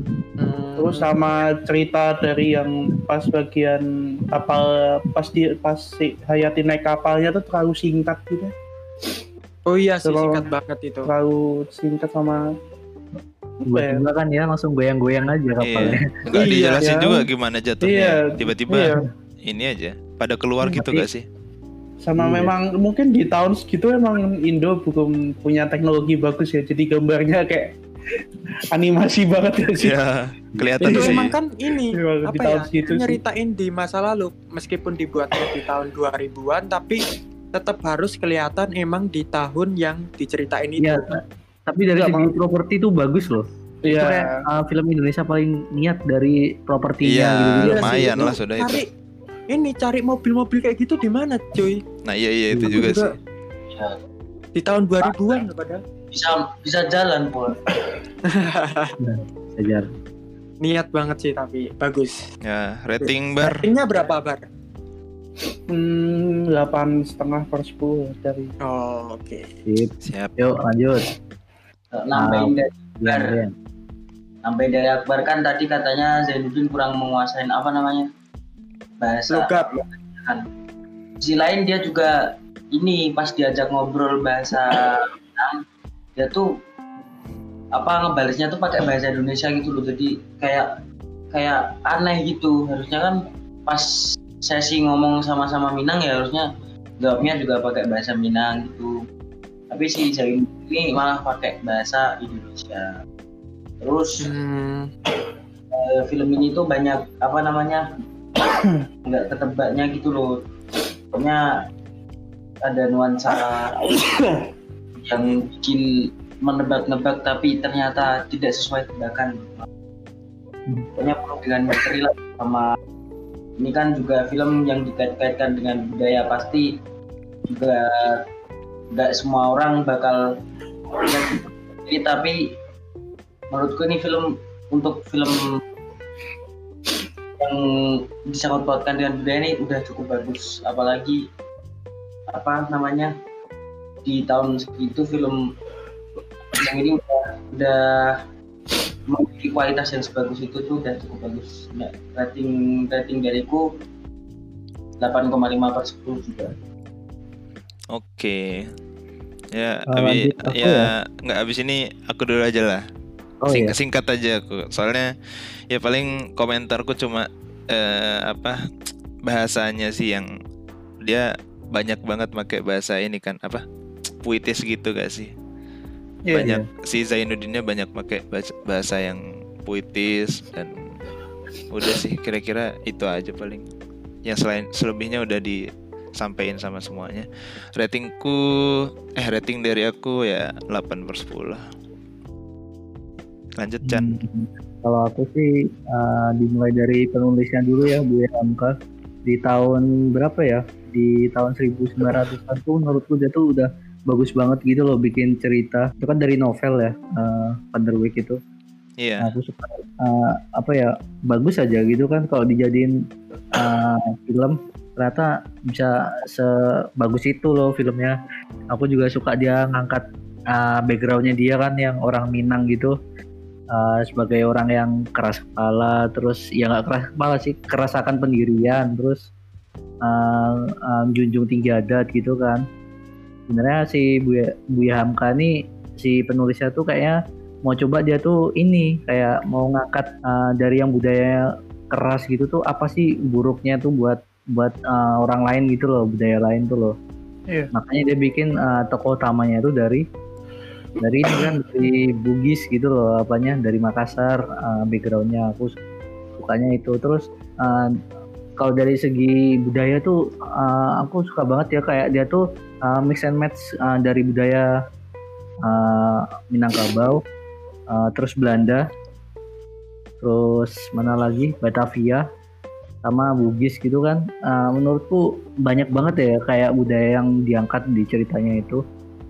Hmm, terus sama cerita dari yang pas bagian kapal pas di pas si Hayati naik kapalnya tuh terlalu singkat gitu oh iya sih Terlalu- singkat banget itu terlalu singkat sama tiba tiba kan ya langsung goyang-goyang aja kapalnya Iya. Nggak Iya, dijelasin ya. juga gimana jatuhnya. Iya, Tiba-tiba iya. ini aja. Pada keluar gitu Tapi- gak sih? Sama Iya. memang mungkin di tahun segitu emang Indo belum punya teknologi bagus ya jadi gambarnya kayak animasi banget ya sih Ya, kelihatan itu sih. emang kan ini Iya, di apa tahun ya segitu sih. nyeritain di masa lalu meskipun dibuatnya di tahun 2000-an tapi tetap harus kelihatan emang di tahun yang diceritain itu Iya, tapi dari segi properti itu bagus loh itu Iya. kayak uh, film Indonesia paling niat dari propertinya Iya, gitu, Iya sih, lumayan lah sudah itu. Ini cari mobil-mobil kayak gitu di mana cuy Nah, iya iya itu juga juga- sih. Ya, di tahun 2000-an padahal bisa bisa jalan Pol. Sejar. niat banget sih tapi bagus Ya, rating bar. ratingnya berapa bar Hmm, delapan setengah per sepuluh dari oh oke Sip. Siap. Yuk lanjut. nambahin dari nambahin dari Akbar kan tadi katanya Zainuddin kurang menguasain apa namanya bahasa logat. Di lain dia juga ini pas diajak ngobrol bahasa Minang, dia tuh apa ngebalasnya tuh pakai bahasa Indonesia gitu loh. Jadi kayak kayak aneh gitu. Harusnya kan pas sesi ngomong sama-sama Minang ya harusnya jawabnya juga pakai bahasa Minang gitu. Tapi si Zain ini malah pakai bahasa Indonesia. Terus Hmm, eh, film ini tuh banyak apa namanya nggak ketebaknya gitu loh. Pokoknya ada nuansa yang bikin menebak-nebak tapi ternyata tidak sesuai tebakan pokoknya penuh dengan misteri lah sama ini kan juga film yang dikait-kaitkan dengan budaya pasti juga nggak semua orang bakal ini tapi menurutku ini film untuk film yang disangkut pautkan dengan budaya ini udah cukup bagus apalagi apa namanya di tahun segitu film yang ini udah, udah memiliki kualitas yang sebagus itu tuh udah cukup bagus ya, rating rating dariku 8,5 per 10 juga Oke. Ya, Uh, abi- lanjut aku ya nggak habis ini aku dulu aja lah. Oh Sing- iya. Singkat aja aku. Soalnya ya paling komentarku cuma eh, apa bahasanya sih yang dia banyak banget pakai bahasa ini kan apa puitis gitu gak sih? Iya, banyak si Zainuddinnya banyak pakai bahasa- bahasa yang puitis dan udah sih kira-kira itu aja paling yang selain selebihnya udah disampaikan sama semuanya ratingku eh rating dari aku ya 8 per 10 lanjut Chan Hmm, Kalau aku sih uh, dimulai dari penulisnya dulu ya Bu Hamka di tahun berapa ya? Di tahun 1900-an tuh menurutku dia tuh udah bagus banget gitu loh bikin cerita. Itu kan dari novel ya, uh, Van der Wijk itu. iya Aku suka uh, apa ya bagus aja gitu kan kalau dijadiin uh, film ternyata bisa sebagus itu loh filmnya. Aku juga suka dia ngangkat uh, backgroundnya dia kan yang orang Minang gitu uh, sebagai orang yang keras kepala terus ya nggak keras kepala sih keras akan pendirian terus uh, uh, junjung tinggi adat gitu kan. Sebenarnya si Buya, Buya Hamka nih si penulisnya tuh kayaknya mau coba dia tuh ini kayak mau ngangkat uh, dari yang budaya keras gitu tuh apa sih buruknya tuh buat buat uh, orang lain gitu loh budaya lain tuh loh Iya. makanya dia bikin uh, tokoh utamanya tuh dari dari ini kan dari Bugis gitu loh apanya dari Makassar uh, backgroundnya aku sukanya itu terus uh, kalau dari segi budaya tuh uh, aku suka banget ya kayak dia tuh uh, mix and match uh, dari budaya uh, Minangkabau, uh, terus Belanda, terus mana lagi Batavia, sama Bugis gitu kan. Uh, menurutku banyak banget ya kayak budaya yang diangkat di ceritanya itu.